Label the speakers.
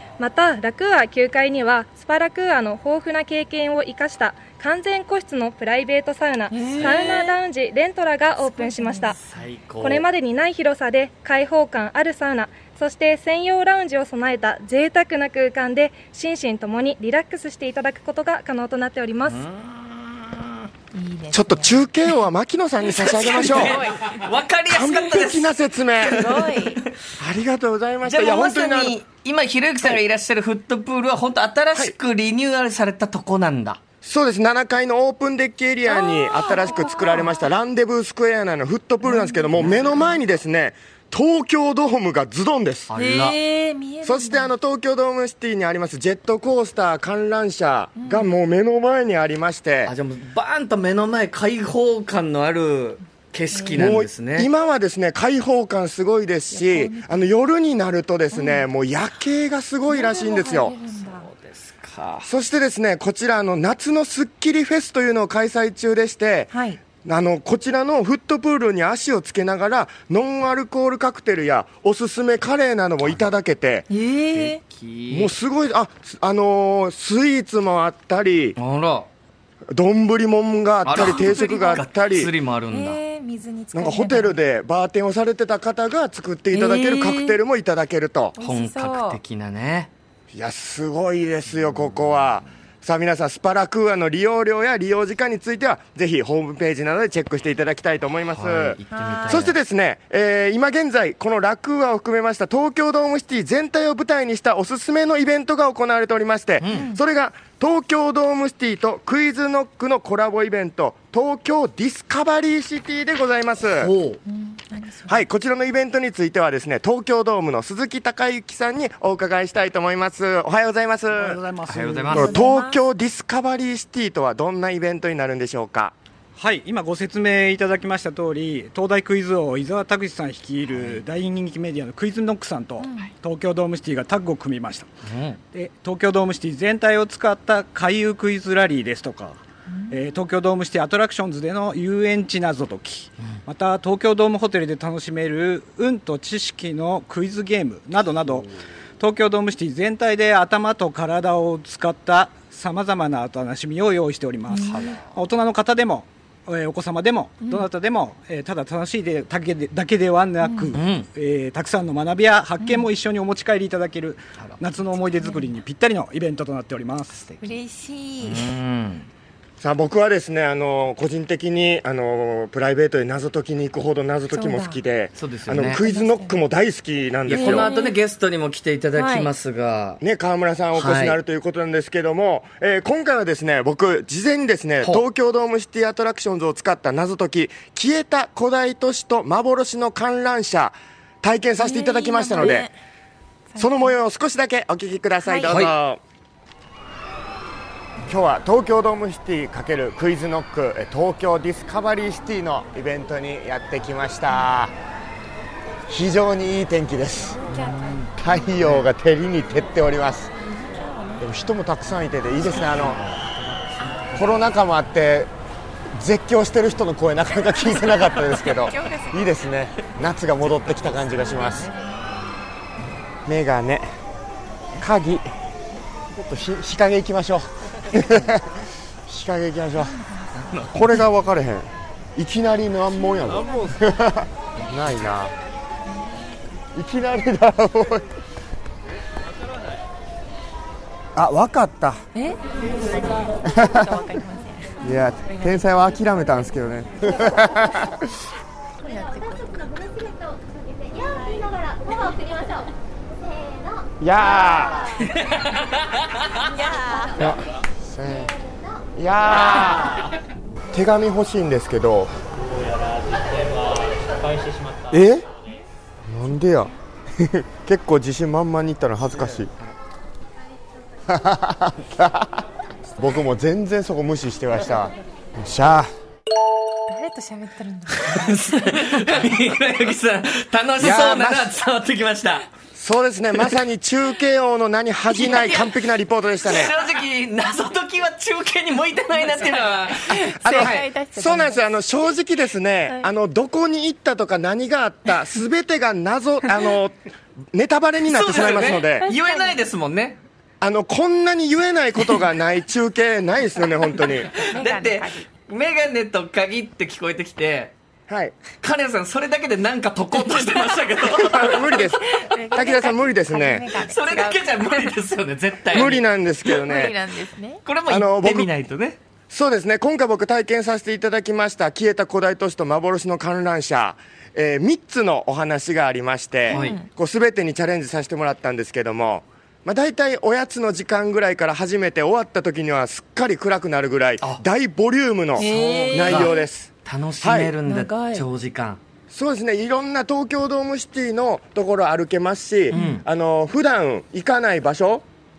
Speaker 1: またラクーア9階にはスパラクーアの豊富な経験を生かした完全個室のプライベートサウナサウナラウンジレントラがオープンしました
Speaker 2: 最高。
Speaker 1: これまでにない広さで開放感あるサウナそして専用ラウンジを備えた贅沢な空間で心身ともにリラックスしていただくことが可能となっております
Speaker 3: いいですね
Speaker 4: ちょっと中継をは牧野さんに差し上げ ましょう
Speaker 2: わかりやす
Speaker 4: 完
Speaker 2: かったです
Speaker 4: 璧。な説明あ
Speaker 3: すごい
Speaker 4: りがとうございま
Speaker 2: じ
Speaker 4: した
Speaker 2: ゃあもうま
Speaker 4: 本当
Speaker 2: さ
Speaker 4: にあの
Speaker 2: に今ひろゆきさんがいらっしゃるフットプールは本当新しくリニューアルされたとこなんだ、
Speaker 4: そうです7階のオープンデッキエリアに新しく作られましたランデブースクエア内のフットプールなんですけども目の前にですね東京ドームがズドンです
Speaker 2: あら、
Speaker 3: えー、見えるんだ
Speaker 4: そしてあの東京ドームシティにありますジェットコースター観覧車がもう目の前にありまして
Speaker 2: あ、じゃあもうバーンと目の前開放感のある景色なん
Speaker 4: もう
Speaker 2: ですね
Speaker 4: 今はですね開放感すごいですし、あの夜になるとですね、もう夜景がすごいらしいんですよ。
Speaker 3: 見えるんだ
Speaker 2: そうですか
Speaker 4: そしてですねこちらあの夏のスッキリフェスというのを開催中でして、
Speaker 3: はい
Speaker 4: あのこちらのフットプールに足をつけながらノンアルコールカクテルやおすすめカレーなどもいただけて。
Speaker 3: ええ
Speaker 4: もうすごい、あ、すあのースイーツもあったり、
Speaker 2: あら
Speaker 4: 丼もんがあったり、
Speaker 2: ら
Speaker 4: 定食があった
Speaker 2: がっ
Speaker 4: り
Speaker 2: つ、りもあるんだ、
Speaker 3: えー、水に浸か
Speaker 4: なん
Speaker 3: り
Speaker 4: かホテルでバーテンをされてた方が作っていただけるカクテルもいただけると、
Speaker 3: えー
Speaker 2: 本格的なね
Speaker 4: いや、すごいですよ、ここは。さあ皆さん、スパラクーアの利用料や利用時間については、ぜひホームページなどでチェックしていただきたいと思います。
Speaker 2: はい行ってみたい
Speaker 4: そして
Speaker 2: で
Speaker 4: ですね、えー今現在、このラクーアを含めました東京ドームシティ全体を舞台にしたおすすめのイベントが行われておりまして、それが東京ドームシティとクイズノックのコラボイベント、東京ディスカバリーシティでございます。
Speaker 2: おう
Speaker 3: 何それ
Speaker 4: はい、こちらのイベントについてはですね、東京ドームの鈴木孝之さんにお伺いしたいと思います。おはようございます。
Speaker 5: おはようございます。
Speaker 2: おはようござい
Speaker 4: こ
Speaker 2: ま
Speaker 4: の
Speaker 2: す
Speaker 4: 東京ディスカバリーシティとはどんなイベントになるんでしょうか。
Speaker 5: はい、今ご説明いただきました通り、東大クイズ王伊沢拓司さん率いる大人気メディアのクイズノックさんと東京ドームシティがタッグを組みました。
Speaker 2: うん
Speaker 5: で、東京ドームシティ全体を使った回遊クイズラリーですとか、えー東京ドームシティアトラクションズでの遊園地謎解き、また東京ドームホテルで楽しめる運と知識のクイズゲームなどなど、東京ドームシティ全体で頭と体を使ったさまざまなお楽しみを用意しております。大人の方でもえーお子様でもどなたでも、えーただ楽しいでだけでだけではなく、
Speaker 2: ん
Speaker 5: えーたくさんの学びや発見も一緒にお持ち帰りいただける、夏の思い出作りにぴったりのイベントとなっております。
Speaker 3: 嬉しい、
Speaker 2: うん
Speaker 4: さあ僕はですねあの個人的にあのプライベートで謎解きに行くほど謎解きも好きで
Speaker 2: そうだそうです
Speaker 4: あ
Speaker 2: よね
Speaker 4: のクイズノックも大好きなん
Speaker 2: い
Speaker 4: で
Speaker 2: や
Speaker 4: す
Speaker 2: この
Speaker 4: よ。
Speaker 2: 後ねゲストにも来ていただきますが、
Speaker 4: ね、川村さんお越しにな
Speaker 2: は
Speaker 4: る
Speaker 2: い
Speaker 4: ということなんですけども、えー今回はですね僕事前にですね
Speaker 2: ほう
Speaker 4: 東京ドームシティアトラクションズを使った謎解き消えた古代都市と幻の観覧車体験させていただきましたので、
Speaker 3: ね
Speaker 4: その模様を少しだけお聞きください、
Speaker 3: は
Speaker 4: ど
Speaker 3: いう
Speaker 4: ぞ、今日は東京ドームシティ×クイズノックえ東京ディスカバリーシティのイベントにやってきました非常にいい天気です太陽が照りに照っておりますでも人もたくさんいてていいですねあのコロナ禍もあって絶叫してる人の声なかなか聞いてなかったですけどいいですね夏が戻ってきた感じがしますメガネ、鍵、ちょっと日日陰行きましょう。 日陰行きましょう。これが分かれへん。いきなり難問やぞ。 ないな。いきなりだ。おい あ、分かった。
Speaker 3: え
Speaker 4: いや天才は諦めたんですけどねいやーいやー手紙欲しいんですけどえなんでや 結構自信満々にいったの恥ずかし い僕も全然そこ無視してましたよっしゃー
Speaker 3: 誰と喋ってるんだ
Speaker 2: ひろゆきさん、楽しそうなのは伝わってきました。
Speaker 4: そうですねまさに中継王の名に恥じない完璧なリポートでしたね
Speaker 2: 正直、謎解きは中継に向いてないなっていうのは、
Speaker 4: あの
Speaker 3: 正解出しちゃダメ
Speaker 4: そうなんですよあの正直ですね、あのどこに行ったとか何があったすべてが 謎あのネタバレになってしまいますので
Speaker 2: そうすよね言えないですもんね。
Speaker 4: あのこんなに言えないことがない中継ないですよね本当に
Speaker 2: だって、メガネと鍵って聞こえてきて、
Speaker 4: はい
Speaker 2: カレンさん、それだけでなんか解こうとしてましたけど、
Speaker 4: あ無理 です滝田さん無理ですね
Speaker 2: それだけじゃ無理ですよね、絶対に。
Speaker 4: 無理なんですけど
Speaker 3: 無理な
Speaker 4: ね
Speaker 3: んですね
Speaker 2: これも行ってみないとね。
Speaker 4: そうですね今回僕体験させていただきました消えた古代都市と幻の観覧車、え3つのお話がありまして、
Speaker 2: はい
Speaker 4: こう全てにチャレンジさせてもらったんですけども、まあ、大体おやつの時間ぐらいから始めて終わった時にはすっかり暗くなるぐらい
Speaker 2: あ
Speaker 4: 大ボリュームの内容です。
Speaker 2: 楽しめるん
Speaker 3: は
Speaker 2: だ、
Speaker 3: い長い
Speaker 2: 長時間。
Speaker 4: そうですねいろんな東京ドームシティのところ歩けますし、
Speaker 2: ん
Speaker 4: あの普段行かない場所